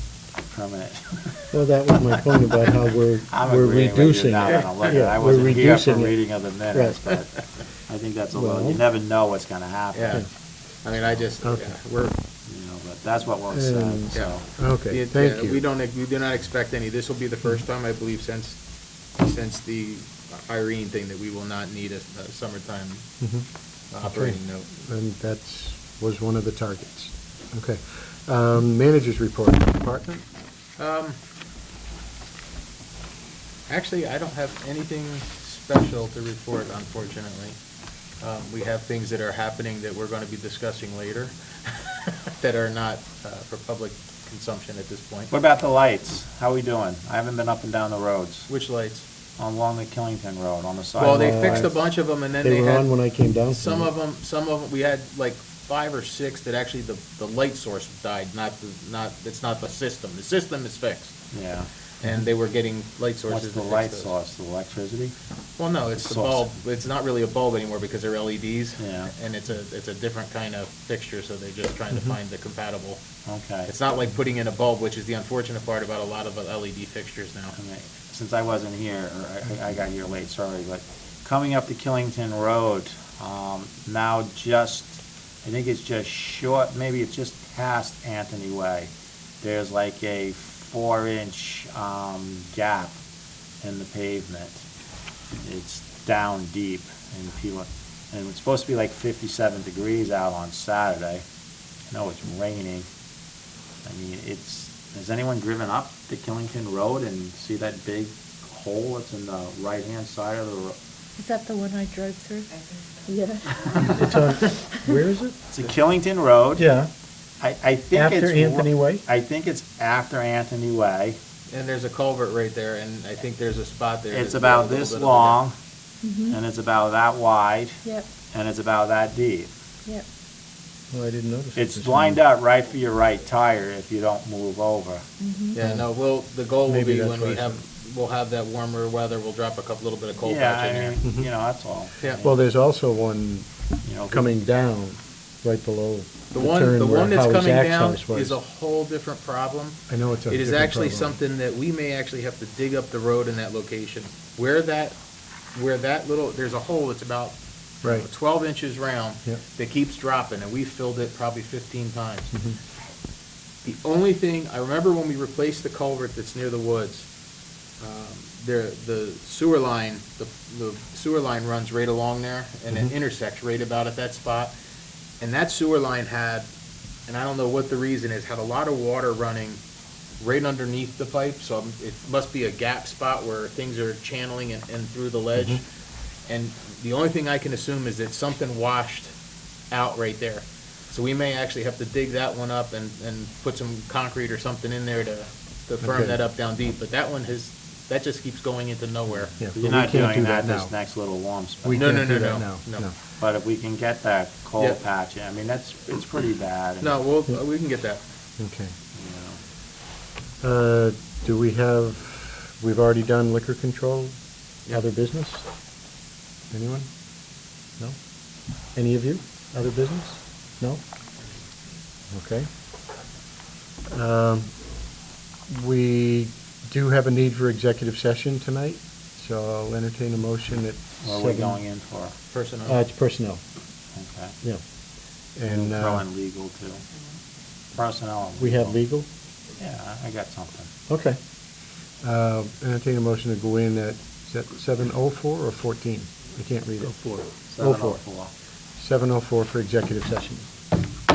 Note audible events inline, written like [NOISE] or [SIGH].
permanent. Well, that was my point about how [LAUGHS] we're, [LAUGHS] I'm we're agreeing with you reducing it. now that I'm looking. [LAUGHS] Yeah, I we're wasn't here for reducing it. reading of the minutes, but I think that's a little, you Well- never know what's gonna happen. Yeah, I mean, I just, yeah, Okay. we're, You know, but that's what was said, Um, so. Okay, it- thank yeah, you. we don't, ex- we do not expect any, this will be the first time, I believe, since, since the Irene thing that we will not need a a summertime Mhm. operating note. And that's, was one of the targets. Okay. Um, Managers report, department? Um, Actually, I don't have anything special to report, unfortunately. Um, We have things that are happening that we're going to be discussing later [LAUGHS] that are not uh, for public consumption at this point. What about the lights? How we doing? I haven't been up and down the roads, Which lights? along the Killington Road, on the Well, sidewalk. they fixed a bunch of them and then They they were on had, when I came down. some from- of them, some of them, we had like five or six that actually the, the light source died, not, the not, it's not the system. The system is fixed. Yeah. And they were getting light What's sources. the to fix light those. source, the electricity? Well, no, it's the Source. bulb, it's not really a bulb anymore because they're LEDs. Yeah. And it's a, it's a different kind of fixture, so they're just trying to Mm-hmm. find the compatible. Okay. It's not like putting in a bulb, which is the unfortunate part about a lot of LED fixtures now. Okay. Since I wasn't here, or I, I got here late, sorry, but coming up to Killington Road, um, now just, I think it's just short, maybe it's just past Anthony Way. There's like a four-inch, um, gap in the pavement. It's down deep and people, and it's supposed to be like fifty-seven degrees out on Saturday. I know it's raining. I mean, it's, has anyone driven up the Killington Road and see that big hole that's in the right-hand side of the road? Is that the one I drove through? Yeah. It's on, where is [LAUGHS] it? It's a Killington Road. Yeah, I, I think it's. after ro- Anthony Way? I think it's after Anthony Way. And there's a culvert right there, and I think there's a spot there. It's that's about a little this bit of a- long, Mm-hmm. and it's about that wide, Yep, and it's about that deep. yep. Well, Oh, I didn't notice. it It's this lined morning. up right for your right tire if you don't move over. Yeah, no, we'll, the goal will Maybe be that's when why we it's have, we'll have that warmer weather, we'll drop a couple, little bit of cold Yeah, patch in I here. mean, you know, that's all. Yeah. Well, there's also one You know, coming down, right below The the one, turn the one where that's Howie's coming down access is was. a whole different problem. I know it's a It is different actually problem. something that we may actually have to dig up the road in that location. Where that, where that little, there's a hole that's about Right. twelve inches round Yep. that keeps dropping, and we filled it probably fifteen times. Mm-hmm. The only thing, I remember when we replaced the culvert that's near the woods, um, there, the sewer line, the, the sewer line runs right along there, and Mm-hmm. it intersects right about at that spot. And that sewer line had, and I don't know what the reason is, had a lot of water running right underneath the pipe, so I'm- it must be a gap spot where things are channeling and, and through the ledge. Mm-hmm. And the only thing I can assume is that something washed out right there. So we may actually have to dig that one up and, and put some concrete or something in there to, to firm Okay. that up down deep, but that one has, that just keeps going into nowhere. Yeah, but You're we not can't doing do that now. this next little warm spot. We No, can't no, do no, that no, now, no. But if we can get that coal Yeah. patch, I mean, that's, it's pretty bad. and, No, we'll, we can get that. Okay. you know. Uh, Do we have, we've already done liquor control, Yeah. other business? Anyone? No? Any of you? Other business? No? Okay. Um, We do have a need for executive session tonight, so I'll entertain a motion at What seven. are we going in for? Personnel. Uh, It's personnel, Okay. yeah. And Throw uh, in legal too. Personnel. and we have legal? Yeah, I I got something. Okay. Uh, Entertain a motion to go in at, is that 7:04 or 14? I can't read it. 04. Seven oh four. 7:04 for executive session.